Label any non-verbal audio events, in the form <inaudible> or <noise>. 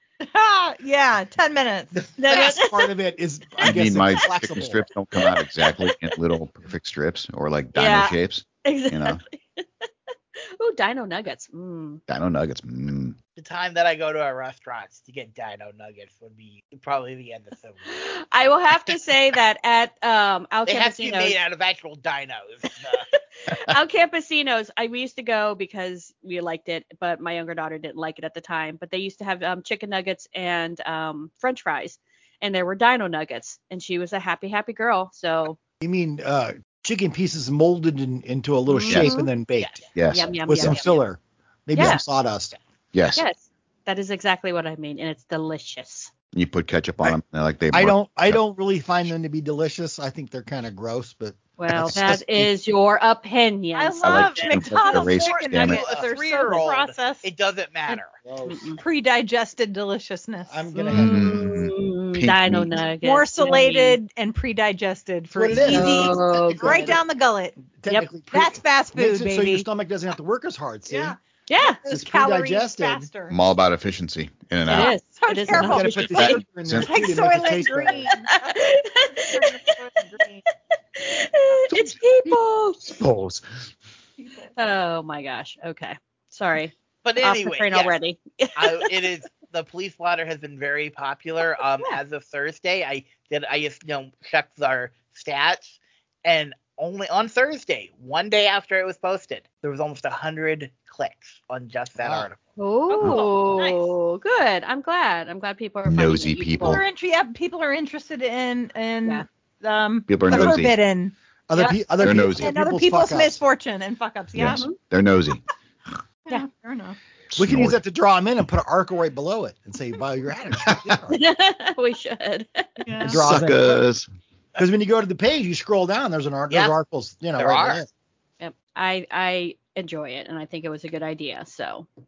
<laughs> yeah, 10 minutes. No, no, That's part of it is I I guess mean, it's my flexible. chicken strips don't come out exactly in little perfect strips or like dino Yeah. shapes. exactly. You <laughs> know, Ooh, Dino Nuggets. Mm. dino nuggets. Mm. The time that I go to a restaurant to get dino nuggets would be probably the end of summer. I will have to say that at um Al They have to be Campesino's, made out of actual dinos. <laughs> Al Campesino's, I we used to go because we liked it, but my younger daughter didn't like it at the time. But they used to have um chicken nuggets and um French fries, and there were Dino Nuggets, and she was a happy happy girl. So You mean uh, chicken pieces molded in, into a little Mhm. shape and then baked Yes. yum yum with yum. some yum. filler, maybe Yeah. some sawdust. Yes. Yes, that is exactly what I mean, and it's delicious. You put ketchup on them. And they're like they. I mark- don't I Yep. don't really find them to be delicious. I think they're kind of gross, but Well, That's that just- is your opinion. I I love like chicken flips, McDonald's erasers, chicken damn it. nuggets. They're so Three-year-old. processed, it doesn't <laughs> matter. Mm-mm. pre-digested deliciousness. I'm gonna have Mm-hmm. Mm, Pink Dino meat. nuggets. Morselated and pre-digested for what it is. easy, Oh, It's right technically- down the gullet. technically pre- That's fast makes food, it so your baby. stomach doesn't have to work as hard. See, Yeah. Yeah, Those It's calories pre-digested. faster. I'm all about efficiency. In and out. it is. <laughs> So it is you terrible. enough. gotta put <laughs> the That- sugar in there It's too to like make it Soylent taste better. Green. <laughs> it's people. Balls. Oh my gosh. Okay. Sorry. But Off the anyway, train yes, already. I, it is the police blotter has been very popular. Um, Yeah. as of Thursday, I did I just you know checked our stats, and only on Thursday, one day after it was posted, there was almost hundred clicks on just that Wow. article. Oh, cool. good. I'm glad. I'm glad people are finding Nosy it useful. people. people are intre- yeah, people are interested in in um People are the nosy. forbidden Other, Yeah. pe- other, They're people, nosy. and other people's people's fuck-ups. misfortune and fuck ups. Yeah. Yes. They're nosy. Yeah, fair enough. <laughs> We can use Snort. that to draw them in and put an arc right below it and say, "Well, you're at <laughs> it." <laughs> we should. Draw- Yeah. draws in. Suckers. Because when you go to the page, you scroll down. There's an arc. Yeah. There's articles. You know, There right are. below. Yep. I I enjoy it, and I think it was a good idea. So